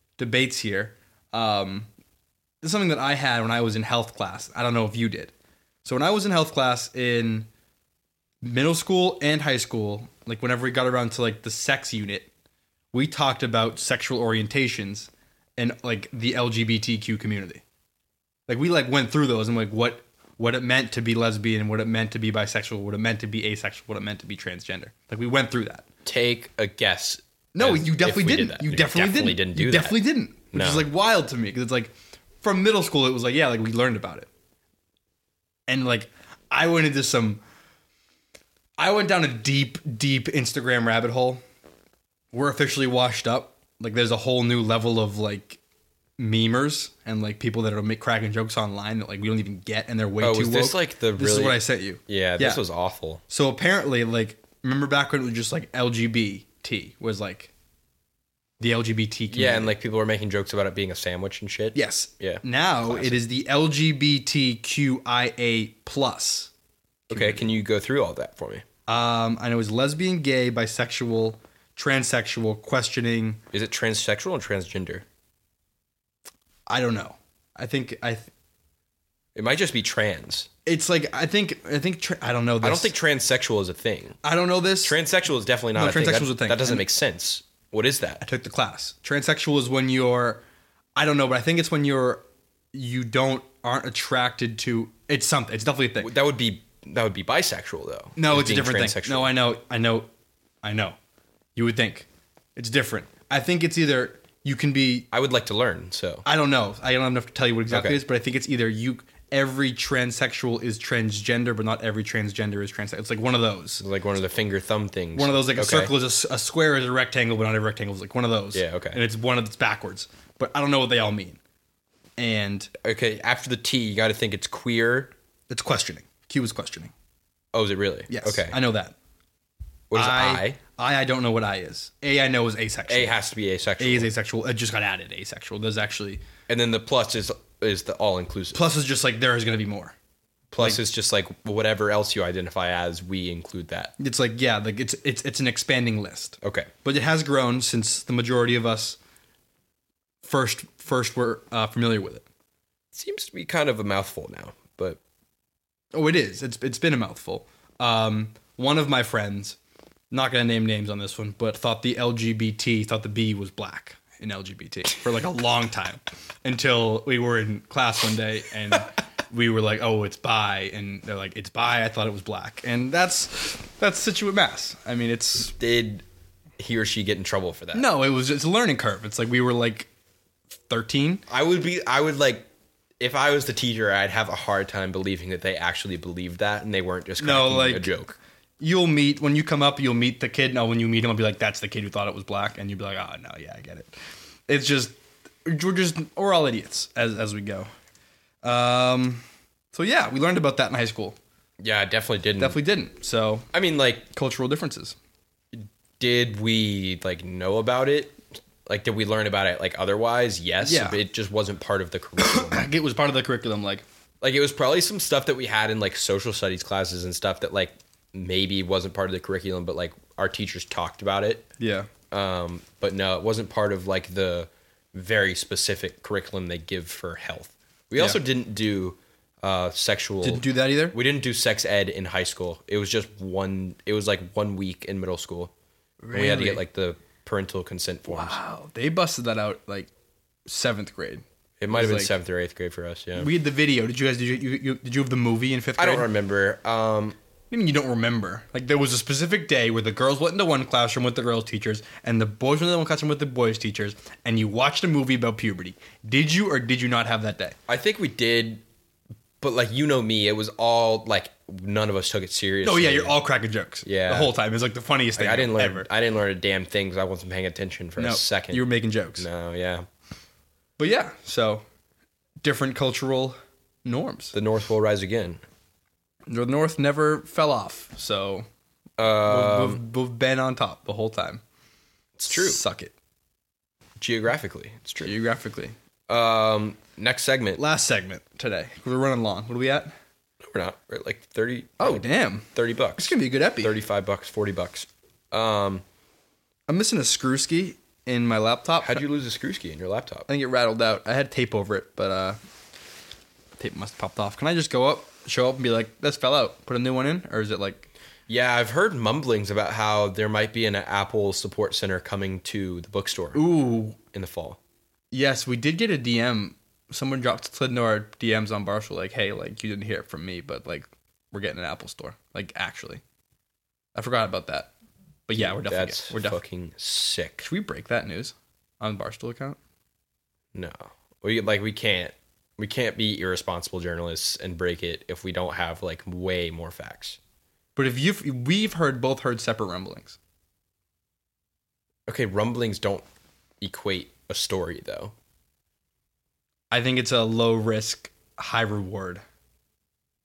debates here. Um, this is something that I had when I was in health class. I don't know if you did. So when I was in health class in middle school and high school, like whenever we got around to like the sex unit, we talked about sexual orientations and like the LGBTQ community. Like we like went through those and like what what it meant to be lesbian, what it meant to be bisexual, what it meant to be asexual, what it meant to be transgender. Like we went through that. Take a guess. No, as you if definitely we didn't. that. you definitely, didn't. do you that. Definitely didn't. Which is No. like wild to me because it's like from middle school it was like yeah like we learned about it, and like I went into some, I went down a deep deep Instagram rabbit hole. We're officially washed up. Like there's a whole new level of like memers and like people that are make cracking jokes online that like we don't even get and they're way Oh, too was this woke. like the this is really- what I sent you. Yeah, this was awful. So apparently, like, remember back when it was just like LGBT was like the LGBT. Community. Yeah, and like people were making jokes about it being a sandwich and shit. yes, Yeah. Now it is the LGBTQIA plus. Okay, can you go through all that for me? Um, I know it's lesbian, gay, bisexual, transsexual, questioning. Is it transsexual and transgender? I don't know. I think I. Th- It might just be trans. it's like I think I think tra- I don't know. This. I don't think transsexual is a thing. I don't know this. Transsexual is definitely not No, a thing. That- transsexual is a thing. That doesn't And- make sense. What is that? took the class. Transsexual is when you're, I don't know, but I think it's when you're, you don't aren't attracted to. It's something. It's definitely a thing. That would be that would be bisexual though. No, is it's a being different transsexual. thing. No, I know, I know, I know. You would think it's different. I think it's either you can be. I would like to learn. So I don't know. I don't have enough to tell you what exactly Okay. it is, but I think it's either you. Every transsexual is transgender, but not every transgender is transsexual. It's like one of those. like one of the finger thumb things. One of those like a Okay. circle is a s- a, square is a rectangle, but not every rectangle is like one of those. Yeah, okay. And it's one of that's backwards, but I don't know what they all mean. And Okay, after the T, you got to think it's queer. it's questioning. Q is questioning. Oh, is it really? Yes. Okay. I know that. What is I, I? I I don't know what I is. A I know is asexual. A has to be asexual. A is asexual. It just got added asexual. There's actually and then the plus is is the all inclusive. plus is just like there is going to be more. Plus is just like whatever else you identify as, we include that. It's like yeah, like it's it's it's an expanding list. Okay. But it has grown since the majority of us first first were uh, familiar with it. Seems to be kind of a mouthful now, but Oh, it is. It's it's been a mouthful. Um, one of my friends, not gonna name names on this one, but thought the LGBT thought the B was black in LGBT for like a long time until we were in class one day and we were like, oh, it's bi, and they're like, it's bi. I thought it was black, and that's that's Situate Mass. I mean, it's did he or she get in trouble for that? no, it was it's a learning curve. It's like we were like thirteen. I would be I would like if I was the teacher, I'd have a hard time believing that they actually believed that and they weren't just No, cracking like- a joke. You'll meet when you come up. You'll meet the kid. Now, when you meet him, I'll be like, "That's the kid who thought it was black," and you'll be like, "Oh no, yeah, I get it." It's just we're just we're all idiots as as we go. Um, so yeah, we learned about that in high school. Yeah, I definitely didn't. Definitely didn't. So I mean, like, cultural differences. did we like know about it? Like, did we learn about it like otherwise? Yes. Yeah. But it just wasn't part of the curriculum. It was part of the curriculum. Like like, it was probably some stuff that we had in like social studies classes and stuff that like maybe wasn't part of the curriculum, but like our teachers talked about it. yeah, Um, but no, it wasn't part of like the very specific curriculum they give for health. We also didn't do uh, sexual. didn't do that either. We didn't do sex ed in high school. It was just one. It was like one week in middle school. When We had to Really? get like the parental consent forms. Wow, they busted that out like seventh grade. It might have was been like- seventh or eighth grade for us. Yeah, We had the video. Did you guys? Did you, you, you did you have the movie in fifth I grade? don't remember. Um, I mean, you don't remember. Like there was a specific day where the girls went into one classroom with the girls' teachers, and the boys went into one classroom with the boys' teachers, and you watched a movie about puberty. Did you or did you not have that day? I think we did, but like you know me, it was all like none of us took it seriously. Oh yeah, you're all cracking jokes. Yeah. the whole time. It's like the funniest thing I didn't learn. ever. I didn't learn a damn thing because I wasn't paying attention for no, a second. you were making jokes. no, yeah. But yeah, so different cultural norms. the North will rise again. The North never fell off, so we've, we've- we've been on top the whole time. Um, It's true. Suck it Geographically, it's true. geographically. Um, next segment. Last segment today. We're running long. What are we at? We're not. We're at like 30, Oh damn, 30 it's bucks, gonna be a good epi. 35 bucks, 40 bucks. Um, I'm missing a screw ski in my laptop. how'd you lose a screw key in your laptop? I think it rattled out. I had tape over it, but uh, tape must have popped off. Can I just go up, show up, and be like, "This fell out. Put a new one in," or is it like Yeah, I've heard mumblings about how there might be an Apple support center coming to the bookstore Ooh, in the fall. yes, we did get a DM. Someone dropped slid into our DMs on Barstool like, "Hey, like you didn't hear it from me, but like we're getting an Apple Store." Like actually, I forgot about that. But yeah, we're definitely That's we're definitely. fucking sick. Should we break that news on the Barstool account? No, we like we can't we can't be irresponsible journalists and break it if we don't have like way more facts. But if you've we've heard both heard separate rumblings. Okay, rumblings don't equate a story though. I think it's a low risk, high reward